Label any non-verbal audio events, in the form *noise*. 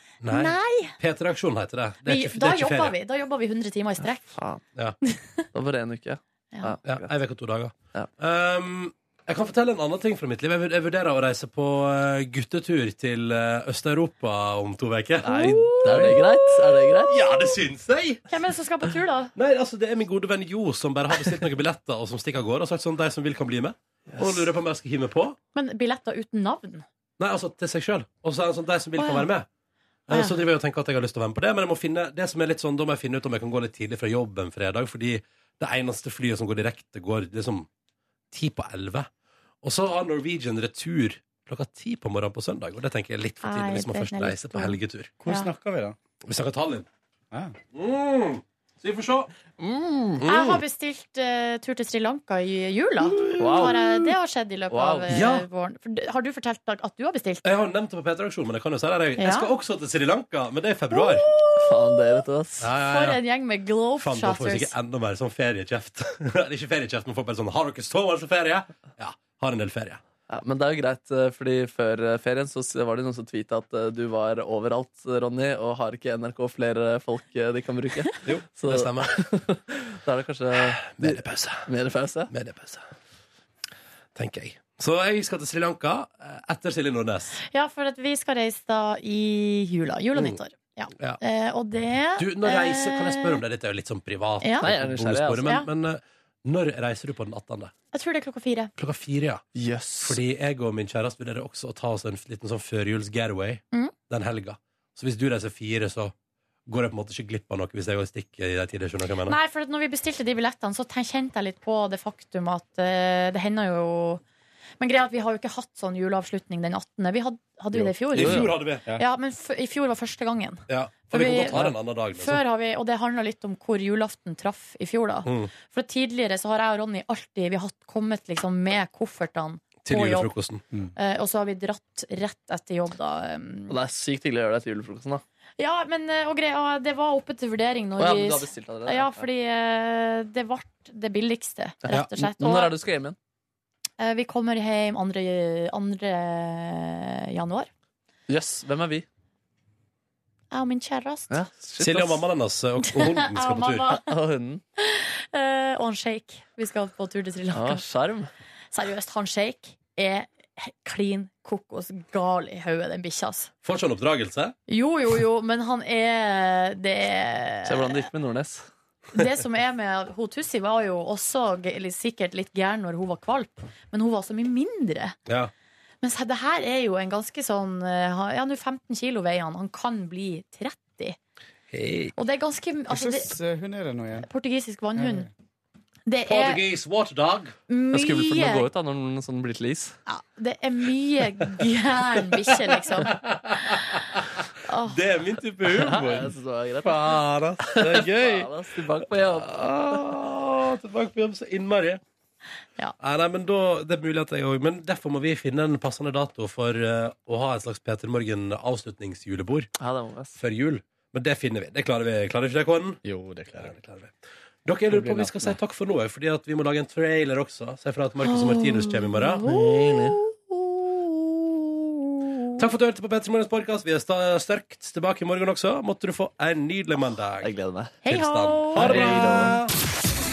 Nei. P3-aksjon heter det. Det er vi, ikke, det da er ikke jobber ferie. vi. Da jobber vi 100 timer i strekk. Faen. Ja. Det var bare én uke. Ja. Ja, greit. Ei uke og to dager. Ja. Um, jeg kan fortelle en annen ting fra mitt liv. Jeg vur- Jeg vurderer å reise på eh, guttetur til eh, Øst-Europa om to uker. Nei, er det greit? Er det greit? Ja, det syns jeg! Hvem er det som skal på tur, da? Nei, altså Det er min gode venn Jo som bare har bestilt noen billetter og som stikker av gårde. Og sagt sånn, de som vil, kan bli med. Og lurer på om jeg skal hive meg på. Men billetter uten navn? Nei, altså til seg sjøl. Og så er det sånn, de som vil, Å, kan ja. være med. Å, ja. Eh, Så driver jeg og tenker at jeg har lyst til å være med på det, men jeg må finne, det som er litt sånn, da må jeg finne ut om jeg kan gå litt tidlig fra jobb en fredag, fordi det eneste flyet som går direkte, går liksom ti på elleve. Og så har Norwegian retur klokka ti på morgenen på søndag, og det tenker jeg er litt for Nei, tidlig hvis man det er først litt reiser på dumt. helgetur. Hvor Ja. snakker vi, da? Vi snakker Tallinn. Ja. Mm. Så vi får se. Mm. Mm. Jeg har bestilt eh, tur til Sri Lanka i jula. Wow. Har jeg, det har skjedd i løpet Wow. av eh, Ja. våren. For, d- har du fortalt Dag, at du har bestilt? Jeg har nevnt det på P3-aksjonen, men jeg kan jo si det. Jeg, Ja. jeg skal også til Sri Lanka, men det er i februar. Faen, det vet du, ass. Ja, ja, For ja. en gjeng Faen, med da får vi globetrotters. sikkert enda mer sånn feriekjeft. *laughs* Eller ikke feriekjeft, men folk bare sånn Har dere så mye ferie? Ja, har en del ferie. Ja, men det er jo greit, eh, fordi før eh, ferien så s- var det noen som tweeta at eh, du var overalt, Ronny, og har ikke NRK flere folk eh, de kan *laughs* bruke? Jo, Så- det stemmer. Da er det kanskje Mediepause. mer pause? Mediepause. Tenker jeg. Så jeg skal til Sri Lanka eh, etter Silje Nordnes. Ja, for at vi skal reise da i jula. Jul og Mm. nyttår. Ja. Ja. Eh, og det Du, når reiser, Kan jeg spørre om det? Dette er jo litt sånn privat. det Ja. er Nei, jeg er ikke nysgjerrig, bonusbordet, altså. Men, men eh, når reiser du på den 18.? Eh, Jeg tror det er klokka fire. Klokka fire, ja. Jøss. Fordi jeg og min kjæreste vurderer også å ta oss en liten sånn førjuls-getaway Mhm. den helga. Så hvis du reiser fire, så går jeg på en måte ikke glipp av noe hvis jeg går og stikker i de tider. Skjønner du hva jeg mener? Nei, for at når vi bestilte de billettene, så ten- kjente jeg litt på det faktum at eh, det hender jo Men greia er at vi har jo ikke hatt sånn juleavslutning den 18. Vi hadde, hadde vi det i fjor? I fjor hadde vi. Ja, men f i fjor var første gangen. Ja, For og vi kan vi- godt ha det en annen dag. liksom. Før har vi, og det handler litt om hvor julaften traff i fjor. da Mm. For Tidligere så har jeg og Ronny alltid Vi har hatt- kommet liksom med koffertene, Til på jobb. julefrokosten. eh, og så har vi dratt rett etter jobb. da eh. Og det er sykt hyggelig å gjøre det etter julefrokosten, da. Ja, men eh, og greia, Det var oppe til vurdering Å, når ja, vi men du har bestilt allerede? Ja, fordi eh, det ble det billigste, Ja. rett og slett. N- Og Når er det du skal hjem igjen? eh, vi kommer hjem 2. januar. Jøss, hvem er vi? Jeg og min kjæreste. Ja, shit, Silje og ass. mammaen hennes eh, og, *laughs* og hunden skal Jeg og på tur. mamma. Og hunden. Eh, og han Sheikh. Vi skal på tur til Sri Ja, Lanka. Ah, skjerm. Seriøst, han Sheikh er klin kokos gal i hodet, den bikkja. ass. Får ikke en oppdragelse. Jo, jo, jo, men han er Det, er- Se hvordan det gikk med Nordnes. *laughs* det som er med hun Tussi, var jo også g- eller sikkert litt gæren når hun var kvalp, men hun var så mye mindre. Ja. Men se, det her er jo en ganske sånn eh, han- Ja, nå 15 kilo veier han. Han kan bli 30. Eh. Og det er ganske Hva altså, det, slags eh, hund er det nå igjen? Portugisisk vannhund. Det er Portuguese waterdog. Det er skummelt for den å mye gå ut da, når den sånn blir til is. ja, Det er mye gæren bikkje, liksom. *laughs* Åh. Det er min type Ja, *laughs* humor. jeg synes det var greit. Faen, ass. Det er gøy. Faen, ass, tilbake på jobb. Ah, tilbake på jobb så innmari. Eh, Ja. Nei, nei, men da, det er mulig at jeg òg Men derfor må vi finne en passende dato for eh, å ha et slags Peter Morgen-avslutningsjulebord Ja, det må vi, ass. før jul. Men det finner vi. Det klarer vi. Klarer vi ikke det, Kåren? Jo, det Ja, klarer jeg. det klarer vi. Dere, jeg lurer på om vi blir skal si natten, takk for nå, jeg, fordi at vi må lage en trailer også. Si fra at Marcus og Martinus kommer i morgen. Takk for at du hørte på Petter Morgens podcast. Vi er sta- sterkt tilbake i morgen også. Måtte du få en nydelig mandag. Jeg gleder meg. Hei ho! Tilstand. Ha det bra!